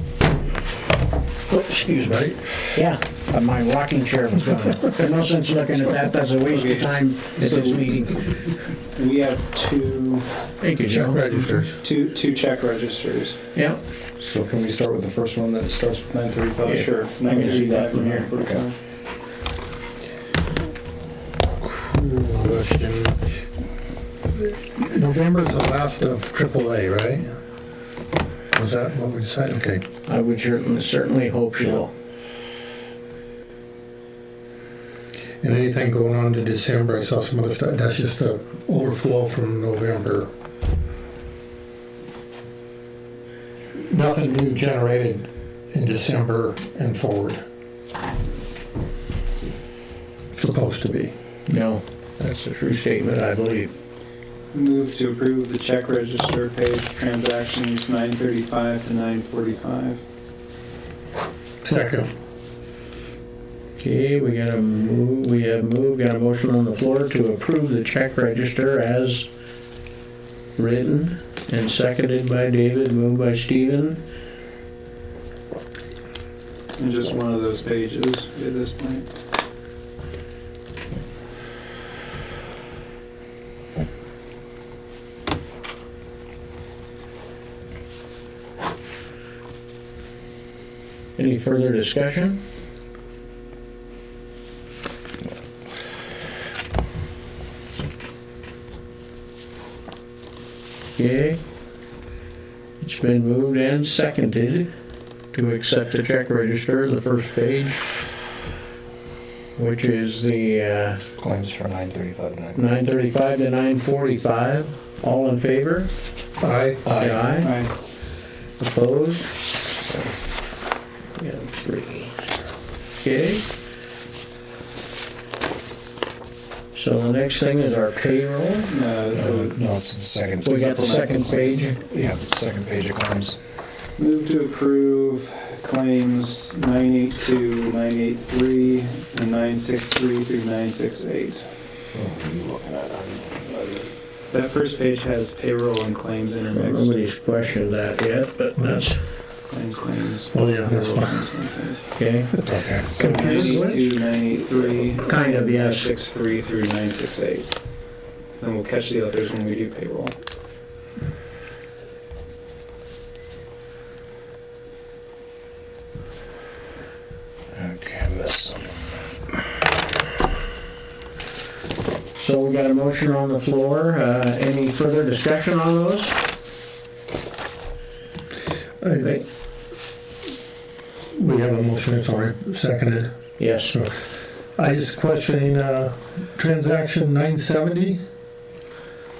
Oops, Excuse me. right? Yeah, but my rocking chair was gone. There's no sense looking at that, that's a waste of time at this meeting. We have two, Thank you, Check Joe. registers. two, two check registers. Yeah, So can we start with the first one that starts with nine thirty-five? Yeah. Sure. I can see that from here. Okay. Question. November's the last of AAA, right? Was that what we decided? Okay. I would certainly, certainly hope so. And anything going on to December? I saw some other stuff. That's just the overflow from November. Nothing new generated in December and forward. Supposed to be. No, that's a true statement, I believe. Move to approve the check register page transactions nine thirty-five to nine forty-five. Second. Okay, we got a move, we have moved, got a motion on the floor to approve the check register as written and seconded by David, moved by Stephen. And just one of those pages at this point. Any further discussion? Okay. It's been moved and seconded to accept the check register, the first page, which is the uh, Claims for nine thirty-five to nine. 935 to 945. All in favor? Aye. Aye. Aye. Opposed? We have three. Okay. So the next thing is our payroll. Uh, No, it's the second. We got the second page. Yeah, the second page of claims. Move to approve claims nine eight two, nine eight three, and nine six three through nine six eight. That first page has payroll and claims intermixed. Nobody's questioned that yet, but that's, And claims. Oh, yeah, that's fine. okay. Okay. Confused with it? 982, 983. Kind of, yes. 963 through 968. Then we'll catch the others when we do payroll. Okay, this. So we got a motion on the floor. Uh, Any further discussion on those? Aye. We have a motion, it's already seconded. Yes. So I just questioning, uh, transaction nine seventy?